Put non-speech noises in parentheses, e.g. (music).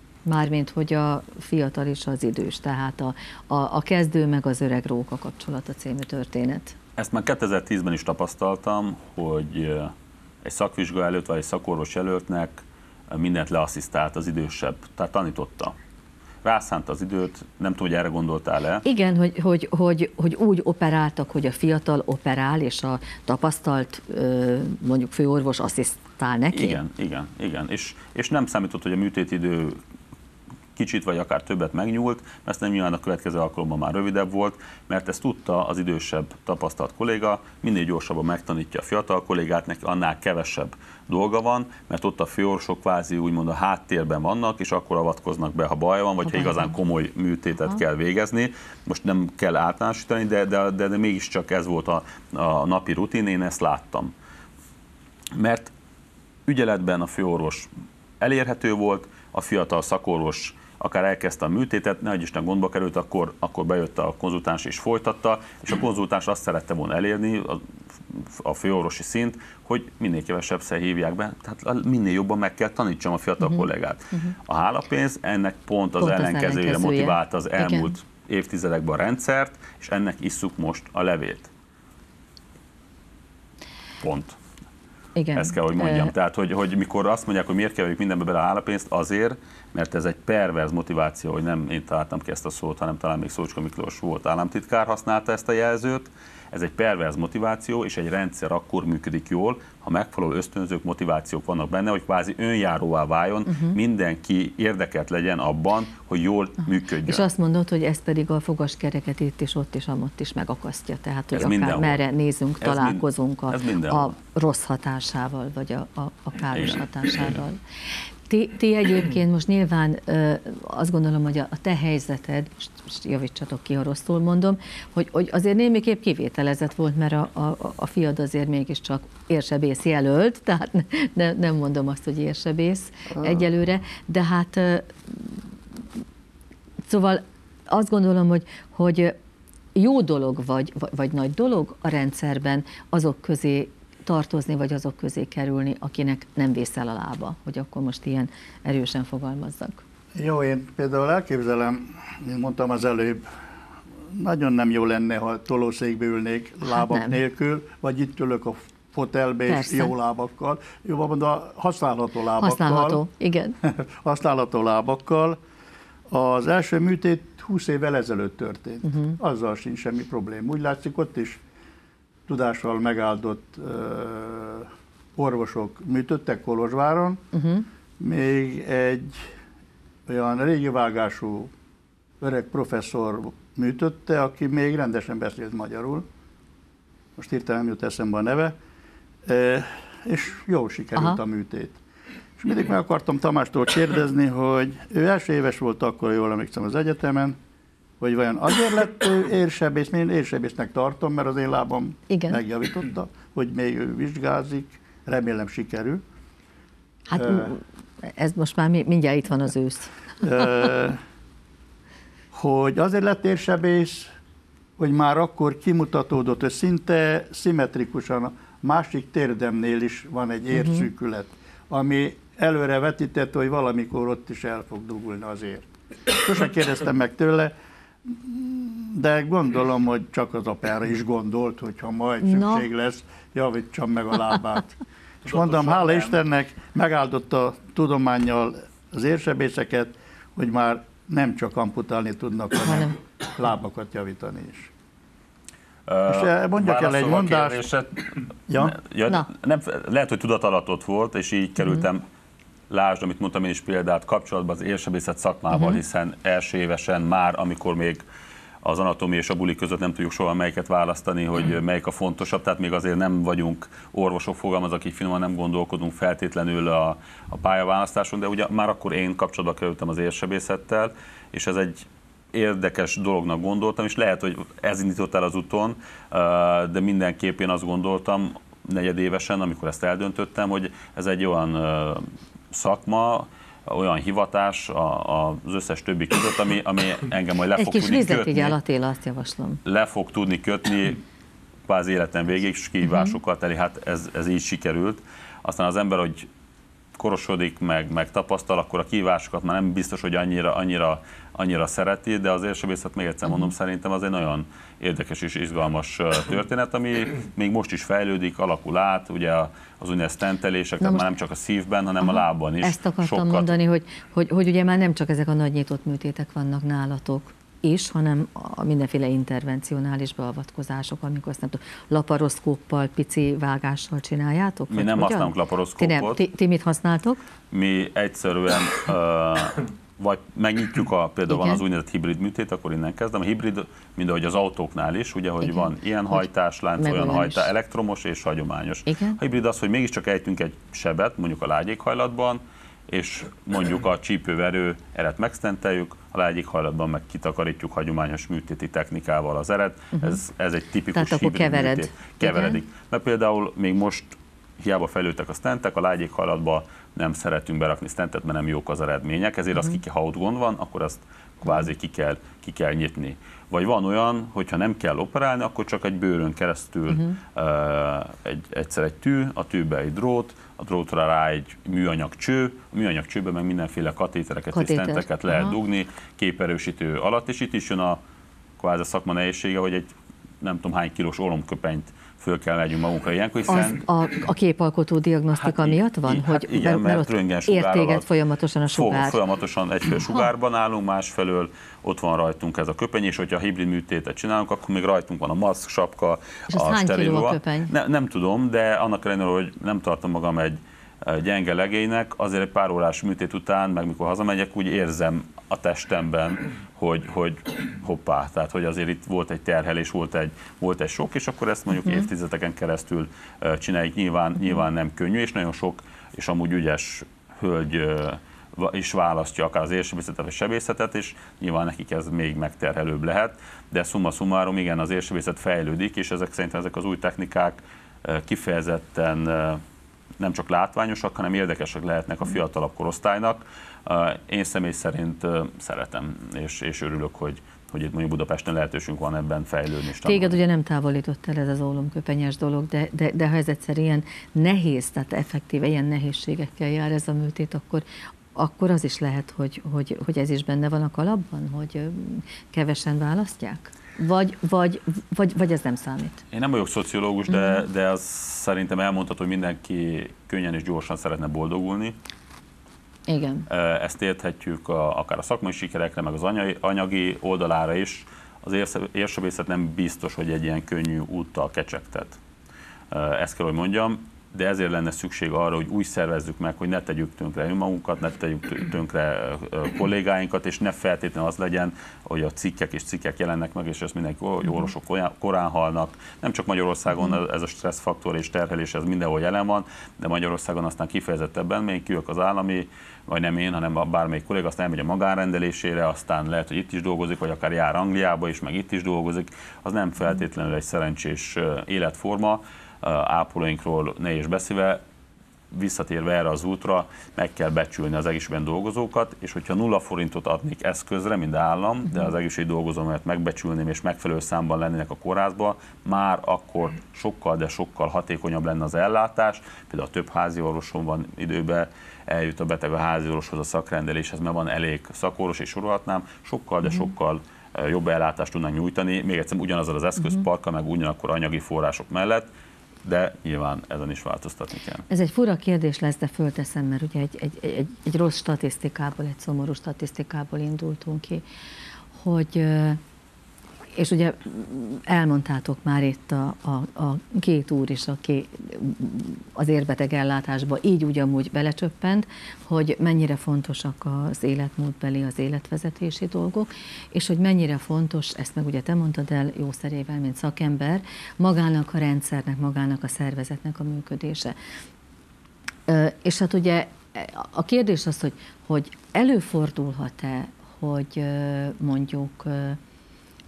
Mármint, hogy a fiatal és az idős, tehát a, a, a kezdő meg az öreg róka kapcsolata című történet. Ezt már 2010-ben is tapasztaltam, hogy egy szakvizsga előtt vagy egy szakorvos előttnek mindent leasszisztált az idősebb, tehát tanította rászánta az időt, nem tudom, hogy erre gondoltál-e. Igen, hogy, hogy, hogy, hogy úgy operáltak, hogy a fiatal operál, és a tapasztalt mondjuk főorvos asszisztál neki. Igen, igen, igen. És, és nem számított, hogy a műtétidő kicsit vagy akár többet megnyúlt, mert nem nyilván a következő alkalommal már rövidebb volt, mert ezt tudta az idősebb tapasztalt kolléga, minél gyorsabban megtanítja a fiatal kollégát, neki annál kevesebb dolga van, mert ott a főorsok kvázi úgymond a háttérben vannak, és akkor avatkoznak be, ha baj van, vagy ha igazán komoly műtétet Aha. kell végezni. Most nem kell általánosítani, de, de, de, de mégiscsak ez volt a, a napi rutin, én ezt láttam. Mert ügyeletben a főorvos elérhető volt, a fiatal szakorvos akár elkezdte a műtétet, ne Isten gondba került, akkor, akkor bejött a konzultáns és folytatta, és a konzultáns azt szerette volna elérni, a, a főorvosi szint, hogy minél kevesebb hívják be, tehát minél jobban meg kell tanítsam a fiatal uh-huh. kollégát. Uh-huh. A hálapénz ennek pont az pont ellenkezőjére ellenkezője. motiválta az elmúlt Igen. évtizedekben a rendszert, és ennek isszuk most a levét. Pont. Igen. Ezt kell, hogy mondjam. E... Tehát, hogy, hogy mikor azt mondják, hogy miért keverjük mindenbe bele a állapénzt, azért, mert ez egy perverz motiváció, hogy nem én találtam ki ezt a szót, hanem talán még Szócska Miklós volt államtitkár használta ezt a jelzőt, ez egy perverz motiváció, és egy rendszer akkor működik jól, ha megfelelő ösztönzők, motivációk vannak benne, hogy kvázi önjáróvá váljon, uh-huh. mindenki érdekelt legyen abban, hogy jól uh-huh. működjön. És azt mondod, hogy ez pedig a fogaskereket itt és ott is, amott is megakasztja. Tehát, hogy ez akár mindenhol. merre nézünk, ez találkozunk mind, a, a rossz hatásával, vagy a, a, a káros Igen. hatásával. Igen. Ti, ti egyébként most nyilván azt gondolom, hogy a, a te helyzeted, most, most javítsatok ki, ha rosszul mondom, hogy, hogy azért némiképp kivételezett volt, mert a, a, a fiad azért mégiscsak érsebész jelölt, tehát ne, nem mondom azt, hogy érsebész ah. egyelőre, de hát szóval azt gondolom, hogy, hogy jó dolog vagy, vagy, vagy nagy dolog a rendszerben azok közé tartozni, vagy azok közé kerülni, akinek nem vészel a lába, hogy akkor most ilyen erősen fogalmazzak. Jó, én például elképzelem, mint mondtam az előbb, nagyon nem jó lenne, ha tolószékbe ülnék hát lábak hát nélkül, vagy itt ülök a fotelbe és Persze. jó lábakkal, jobban mondva használható lábakkal. Használható, (laughs) igen. használható lábakkal. Az első műtét 20 évvel ezelőtt történt. Uh-huh. Azzal sincs semmi probléma. Úgy látszik, ott is tudással megáldott uh, orvosok műtöttek Kolozsváron. Uh-huh. Még egy olyan régi vágású öreg professzor műtötte, aki még rendesen beszélt magyarul. Most hirtelen nem jut eszembe a neve. E, és jól sikerült Aha. a műtét. És mindig meg akartam Tamástól kérdezni, hogy ő első éves volt akkor, jól emlékszem az egyetemen, hogy vajon azért lett ő érsebész, én érsebésznek tartom, mert az én lábam Igen. megjavította, hogy még ő vizsgázik, remélem sikerül. Hát Ö. ez most már mi- mindjárt itt van az ősz. Ö, hogy azért lett érsebész, hogy már akkor kimutatódott, hogy szinte szimmetrikusan a másik térdemnél is van egy érszűkület, ami előre vetített, hogy valamikor ott is el fog dugulni az ér. Sose kérdeztem meg tőle, de gondolom, hogy csak az apára is gondolt, hogy ha majd szükség lesz, javítsam meg a lábát. (laughs) És mondom, hála Istennek, megáldotta tudományjal az érsebészeket, hogy már nem csak amputálni tudnak, hanem lábakat javítani is. És, eh, mondjak el egy mondást. kérdésed, Ja? Ja, Na. nem, lehet, hogy tudat alatt ott volt, és így kerültem, Mhm. Lásd, amit mondtam én is példát, kapcsolatban az érsebészet szakmával, Mhm. hiszen első évesen már, amikor még az anatómia és a buli között nem tudjuk soha melyiket választani, hogy melyik a fontosabb, tehát még azért nem vagyunk orvosok, fogalmaz, akik finoman nem gondolkodunk feltétlenül a, a pályaválasztáson, de ugye már akkor én kapcsolatba kerültem az érsebészettel, és ez egy érdekes dolognak gondoltam, és lehet, hogy ez indított el az úton, de mindenképp én azt gondoltam negyedévesen, amikor ezt eldöntöttem, hogy ez egy olyan szakma, olyan hivatás az összes többi között, ami, ami engem majd le Egy fog kis tudni kötni így állatél, azt javaslom. le fog tudni kötni kvázi életem végig, és kihívásokkal teli, hát ez, ez így sikerült. Aztán az ember, hogy korosodik, meg, meg tapasztal, akkor a kívásokat már nem biztos, hogy annyira, annyira, annyira szereti, de az érsebészet, még egyszer mondom, szerintem az egy nagyon érdekes és izgalmas történet, ami még most is fejlődik, alakul át, ugye az úgynevezett stentelések, most- már nem csak a szívben, hanem a lábban is. Ezt akartam sokat mondani, hogy, hogy, hogy ugye már nem csak ezek a nagy nyitott műtétek vannak nálatok is, hanem a mindenféle intervencionális beavatkozások, amikor azt nem tudom, laparoszkóppal, pici vágással csináljátok? Mi nem hogyan? használunk Ti, nem, laparoszkópot. ti, ti mit használtok? mi egyszerűen uh, vagy megnyitjuk a, például van Igen. az úgynevezett hibrid műtét, akkor innen kezdem. A hibrid, mint ahogy az autóknál is, ugye, hogy Igen. van ilyen hajtáslánc, meg olyan olyan hajtá, is. elektromos és hagyományos. Igen. A hibrid az, hogy mégiscsak ejtünk egy sebet, mondjuk a lágyékhajlatban, és mondjuk a csípőverő eret megsztenteljük, a lágyékhajlatban meg kitakarítjuk hagyományos műtéti technikával az eret. Uh-huh. Ez, ez egy tipikus Tehát akkor kevered. műtét. Keveredik. Mert például még most hiába fejlődtek a stentek, a lágyékhajlatba nem szeretünk berakni stentet, mert nem jók az eredmények, ezért Mhm. azt ki kell, ha ott gond van, akkor azt kvázi ki kell, ki kell nyitni. Vagy van olyan, hogyha nem kell operálni, akkor csak egy bőrön keresztül Mhm. uh, egy, egyszer egy tű, a tűbe egy drót, a drótra rá egy műanyag cső, a műanyag csőben meg mindenféle katétereket és Katéter. stenteket lehet Aha. dugni képerősítő alatt, és itt is jön a kvázi szakma nehézsége, hogy egy nem tudom hány kilós olomköpenyt föl kell vegyünk magunkra ilyenkor, Az hiszen a, a képalkotó diagnosztika Hát miatt van? í- hát hogy igen, mert ott röntgensugár értéget folyamatosan a sugár. Folyamatosan egyfelől sugárban állunk, másfelől ott van rajtunk ez a köpeny, és hogyha hibrid műtétet csinálunk, akkor még rajtunk van a maszk, sapka, És az a hány kiló a köpeny? Ne, nem tudom, de annak ellenére, hogy nem tartom magam egy gyenge legénynek, azért egy pár órás műtét után, meg mikor hazamegyek, úgy érzem a testemben, hogy, hogy hoppá, tehát hogy azért itt volt egy terhelés, volt egy, volt egy sok, és akkor ezt mondjuk Mhm. évtizedeken keresztül csináljuk, nyilván, nyilván nem könnyű, és nagyon sok, és amúgy ügyes hölgy is választja akár az érsebészetet vagy sebészetet, és nyilván nekik ez még megterhelőbb lehet, de summa summarum igen, az érsebészet fejlődik, és ezek szerintem ezek az új technikák kifejezetten nem csak látványosak, hanem érdekesek lehetnek a fiatalabb korosztálynak. Én személy szerint szeretem, és, és örülök, hogy, hogy itt mondjuk Budapesten lehetőségünk van ebben fejlődni. és Téged ugye nem távolított el ez az ólomköpenyes dolog, de, de, de ha ez egyszer ilyen nehéz, tehát effektíve ilyen nehézségekkel jár ez a műtét, akkor, akkor az is lehet, hogy, hogy, hogy ez is benne van a kalapban, hogy kevesen választják? Vagy, vagy, vagy, vagy ez nem számít? Én nem vagyok szociológus, de, de az szerintem elmondható, hogy mindenki könnyen és gyorsan szeretne boldogulni. Igen. Ezt érthetjük a, akár a szakmai sikerekre, meg az anyagi, anyagi oldalára is. Az érsebészet nem biztos, hogy egy ilyen könnyű úttal kecsegtet. Ezt kell, hogy mondjam de ezért lenne szükség arra, hogy úgy szervezzük meg, hogy ne tegyük tönkre önmagunkat, ne tegyük tönkre kollégáinkat, és ne feltétlenül az legyen, hogy a cikkek és cikkek jelennek meg, és ezt mindenki, hogy mhm. orvosok korán halnak. Nem csak Magyarországon mhm. ez a stresszfaktor és terhelés, ez mindenhol jelen van, de Magyarországon aztán kifejezettebben még kijövök az állami, vagy nem én, hanem bármelyik kolléga, aztán elmegy a magánrendelésére, aztán lehet, hogy itt is dolgozik, vagy akár jár Angliába is, meg itt is dolgozik, az nem feltétlenül egy szerencsés életforma ápolóinkról ne is beszélve, visszatérve erre az útra, meg kell becsülni az egészségben dolgozókat, és hogyha nulla forintot adnék eszközre, mint állam, de az egészségügyi dolgozókat megbecsülném és megfelelő számban lennének a kórházba, már akkor sokkal, de sokkal hatékonyabb lenne az ellátás. Például a több házi orvoson van időben, eljut a beteg a házi orvoshoz a szakrendeléshez, mert van elég szakorvos, és sorolhatnám, sokkal, de mhm. sokkal jobb ellátást tudnánk nyújtani, még egyszer ugyanazzal az eszközparkkal, meg ugyanakkor anyagi források mellett, de nyilván ezen is változtatni kell. Ez egy fura kérdés lesz, de fölteszem, mert ugye egy, egy, egy, egy rossz statisztikából, egy szomorú statisztikából indultunk ki, hogy és ugye elmondtátok már itt a, a, a két úr is, aki az érbeteg ellátásba így úgy amúgy belecsöppent, hogy mennyire fontosak az életmódbeli, az életvezetési dolgok, és hogy mennyire fontos, ezt meg ugye te mondtad el jószerével, mint szakember, magának a rendszernek, magának a szervezetnek a működése. És hát ugye a kérdés az, hogy, hogy előfordulhat-e, hogy mondjuk